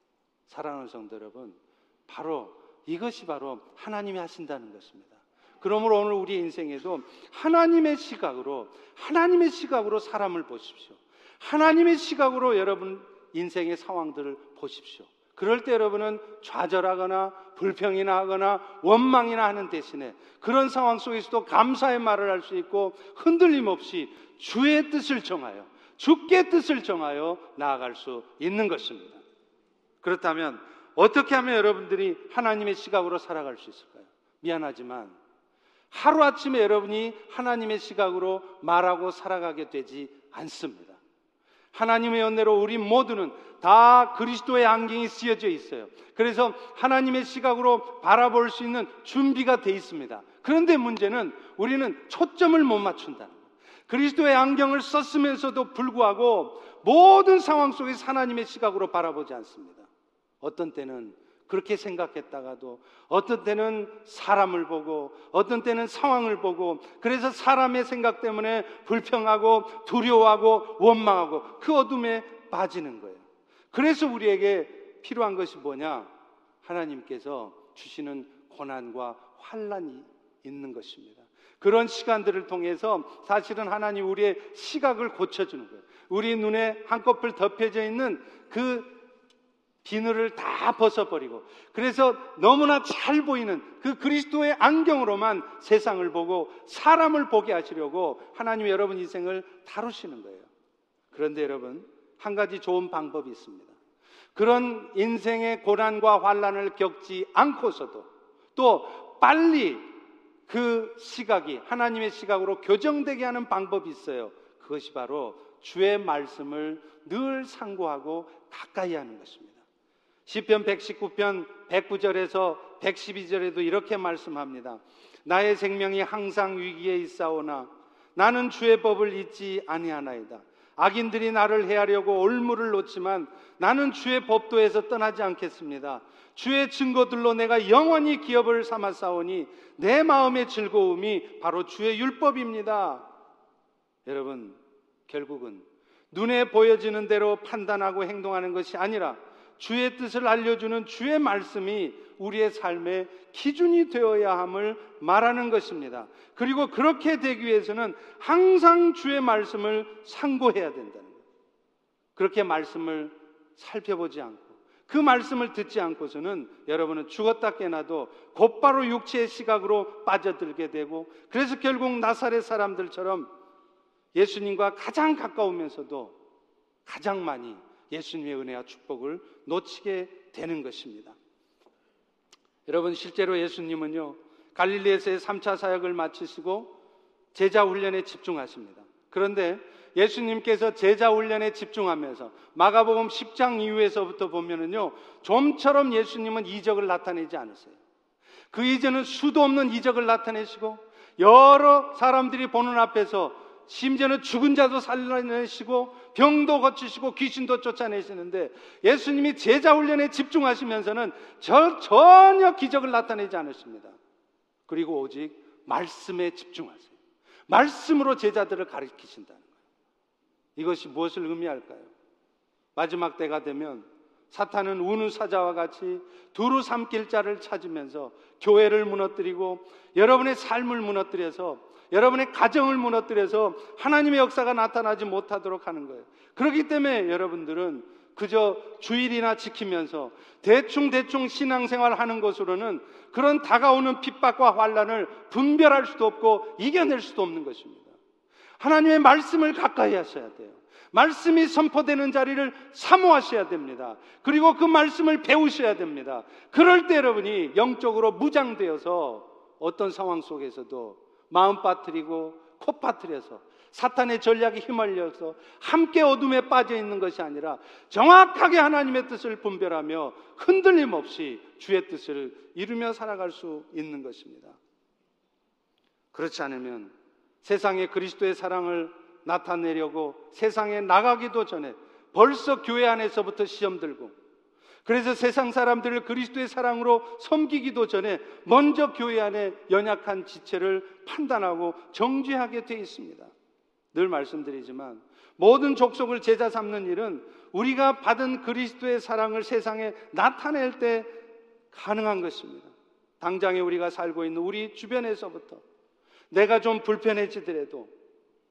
사랑하는 성도 여러분, 바로 이것이 바로 하나님이 하신다는 것입니다. 그러므로 오늘 우리 인생에도 하나님의 시각으로 하나님의 시각으로 사람을 보십시오. 하나님의 시각으로 여러분 인생의 상황들을 보십시오. 그럴 때 여러분은 좌절하거나 불평이나 하거나 원망이나 하는 대신에 그런 상황 속에서도 감사의 말을 할 수 있고 흔들림 없이 주의 뜻을 정하여 주께 뜻을 정하여 나아갈 수 있는 것입니다. 그렇다면 어떻게 하면 여러분들이 하나님의 시각으로 살아갈 수 있을까요? 미안하지만 하루아침에 여러분이 하나님의 시각으로 말하고 살아가게 되지 않습니다. 하나님의 연대로 우리 모두는 다 그리스도의 안경이 쓰여져 있어요. 그래서 하나님의 시각으로 바라볼 수 있는 준비가 돼 있습니다. 그런데 문제는 우리는 초점을 못 거예요. 그리스도의 안경을 썼으면서도 불구하고 모든 상황 속에서 하나님의 시각으로 바라보지 않습니다. 어떤 때는 그렇게 생각했다가도 어떤 때는 사람을 보고 어떤 때는 상황을 보고 그래서 사람의 생각 때문에 불평하고 두려워하고 원망하고 그 어둠에 빠지는 거예요. 그래서 우리에게 필요한 것이 뭐냐? 하나님께서 주시는 고난과 환란이 있는 것입니다. 그런 시간들을 통해서 사실은 하나님 우리의 시각을 고쳐주는 거예요. 우리 눈에 한꺼풀 덮여져 있는 그 비늘을 다 벗어버리고 그래서 너무나 잘 보이는 그 그리스도의 안경으로만 세상을 보고 사람을 보게 하시려고 하나님 여러분 인생을 다루시는 거예요. 그런데 여러분 한 가지 좋은 방법이 있습니다. 그런 인생의 고난과 환란을 겪지 않고서도 또 빨리 그 시각이 하나님의 시각으로 교정되게 하는 방법이 있어요. 그것이 바로 주의 말씀을 늘 상고하고 가까이 하는 것입니다. 시편 119편 109절에서 112절에도 이렇게 말씀합니다. 나의 생명이 항상 위기에 있사오나 나는 주의 법을 잊지 아니하나이다. 악인들이 나를 해하려고 올무를 놓지만 나는 주의 법도에서 떠나지 않겠습니다. 주의 증거들로 내가 영원히 기업을 삼아 싸우니 내 마음의 즐거움이 바로 주의 율법입니다. 여러분, 결국은 눈에 보여지는 대로 판단하고 행동하는 것이 아니라 주의 뜻을 알려주는 주의 말씀이 우리의 삶의 기준이 되어야 함을 말하는 것입니다. 그리고 그렇게 되기 위해서는 항상 주의 말씀을 상고해야 된다는 거예요. 그렇게 말씀을 살펴보지 않고 그 말씀을 듣지 않고서는 여러분은 죽었다 깨나도 곧바로 육체의 시각으로 빠져들게 되고 그래서 결국 나사렛 사람들처럼 예수님과 가장 가까우면서도 가장 많이 예수님의 은혜와 축복을 놓치게 되는 것입니다. 여러분 실제로 예수님은요 갈릴리에서의 3차 사역을 마치시고 제자 훈련에 집중하십니다. 그런데 예수님께서 제자 훈련에 집중하면서 마가복음 10장 이후에서부터 보면은요 좀처럼 예수님은 이적을 나타내지 않으세요. 그 이전은 수도 없는 이적을 나타내시고 여러 사람들이 보는 앞에서 심지어는 죽은 자도 살려내시고 병도 고치시고 귀신도 쫓아내시는데 예수님이 제자 훈련에 집중하시면서는 저, 전혀 기적을 나타내지 않으십니다. 그리고 오직 말씀에 집중하세요. 말씀으로 제자들을 가르치신다는 거예요. 이것이 무엇을 의미할까요? 마지막 때가 되면 사탄은 우는 사자와 같이 두루 삼킬 자를 찾으면서 교회를 무너뜨리고 여러분의 삶을 무너뜨려서 여러분의 가정을 무너뜨려서 하나님의 역사가 나타나지 못하도록 하는 거예요. 그렇기 때문에 여러분들은 그저 주일이나 지키면서 대충 대충 신앙생활 하는 것으로는 그런 다가오는 핍박과 환란을 분별할 수도 없고 이겨낼 수도 없는 것입니다. 하나님의 말씀을 가까이 하셔야 돼요. 말씀이 선포되는 자리를 사모하셔야 됩니다. 그리고 그 말씀을 배우셔야 됩니다. 그럴 때 여러분이 영적으로 무장되어서 어떤 상황 속에서도 마음 빠뜨리고 코 빠뜨려서 사탄의 전략에 휘말려서 함께 어둠에 빠져 있는 것이 아니라 정확하게 하나님의 뜻을 분별하며 흔들림 없이 주의 뜻을 이루며 살아갈 수 있는 것입니다. 그렇지 않으면 세상에 그리스도의 사랑을 나타내려고 세상에 나가기도 전에 벌써 교회 안에서부터 시험 들고 그래서 세상 사람들을 그리스도의 사랑으로 섬기기도 전에 먼저 교회 안에 연약한 지체를 판단하고 정죄하게 되어 있습니다. 늘 말씀드리지만 모든 족속을 제자 삼는 일은 우리가 받은 그리스도의 사랑을 세상에 나타낼 때 가능한 것입니다. 당장에 우리가 살고 있는 우리 주변에서부터 내가 좀 불편해지더라도